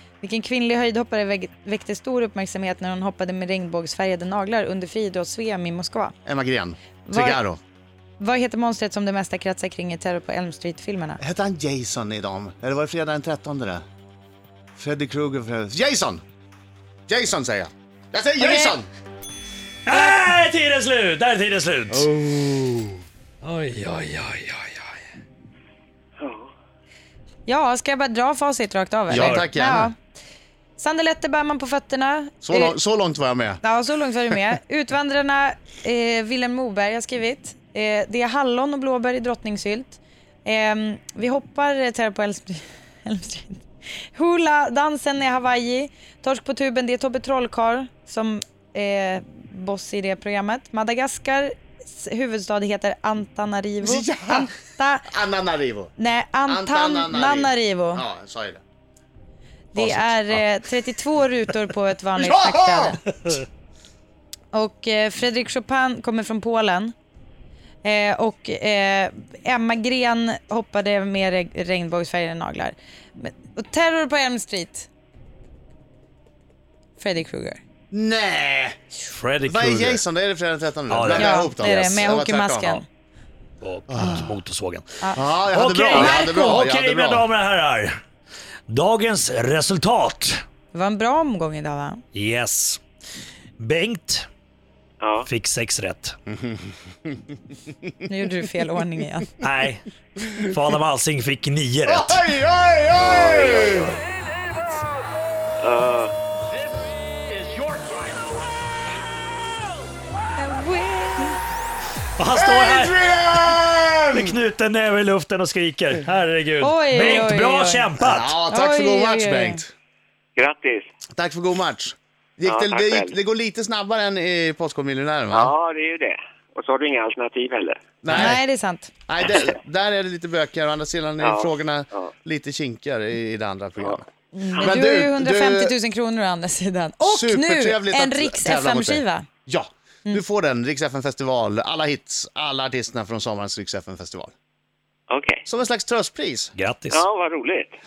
Vilken kvinnlig höjdhoppare väg- väckte stor uppmärksamhet när hon hoppade med regnbågsfärgade naglar under friidrotts-VM i Moskva? Emma Gren. Var- Figaro. Vad heter monstret som det mesta kretsar kring i Terror på Elm Street-filmerna? Hette han Jason i dem? Eller var det fredag den 13 det? Freddy Krueger. Fred- Jason! Jason säger jag. Jag säger Okej. Jason! Där är tiden slut! Där är tiden slut! Oj, oj, oj, oj, oj. Ja. Ja, ska jag bara dra facit rakt av? eller? Ja tack gärna. Sandaletter bär man på fötterna. Så, Eh, lång, så långt var jag med. Ja, så långt var du med. Utvandrarna, eh, Willem Moberg har skrivit. Eh, det är hallon och blåbär i drottningsylt. Eh, vi hoppar eh, Terror på Elm Street- Elm Street. Hula, dansen är Hawaii. Torsk på tuben, det är Tobbe Trollkarl som eh, boss i det programmet. Madagaskars huvudstad heter Antananarivo. Ja. Anta, Ananarivo. nej, Antananarivo. Ja, jag sa ju det. Det Facit. är eh, 32 rutor på ett vanligt Jaha! taktbräde. Och eh, Fredrik Chopin kommer från Polen. Eh, och eh, Emma Gren hoppade med reg- regnbågsfärgade naglar. Men, och Terror på Elm Street. Freddy Krueger. Nej! Freddy Vad är Krueger Jason? Det är det fredag den 13 nu? Ja, det är Blandar det. jag Ja, ihop det dem? är Yes. det. Med var tvärtom. hockeymasken. och motorsågen. Ah. Ja, jag hade Okej, bra. Jag hade bra. Jag okej, hade mina bra. damer och herrar. Dagens resultat. Det var en bra omgång idag va? Yes. Bengt Ja. fick sex rätt. Nu gjorde du fel ordning igen. Nej, för Adam Alsing fick nio rätt. Oj, oj, oj! Och han står här Adrian! med knuten näve i luften och skriker. Herregud. Oj, Bengt, oj, bra oj. kämpat! Ja, tack för Oj, god oj, match oj. Bengt. Grattis! Tack för god match. Gick Ja, det, tack det, gick, själv. det går lite snabbare än i Postkodmiljonären va? Ja, det är ju det. Och så har du inga alternativ heller. Nej, Nej, Nej. det är sant. det, där är det lite bökigare. Å andra sidan är Ja, frågorna ja. lite kinkigare i, i det andra programmet. Men, Men du, du- har ju 150 000 du- kronor å andra sidan. Och nu Supertrevligt en att riks Mm. tävla mot dig. FM-skiva. Ja, du får den. Rix FM-festival. Alla hits, alla artisterna från sommarens Rix FM-festival. Okej. Som en slags tröstpris. Grattis. Ja, vad roligt.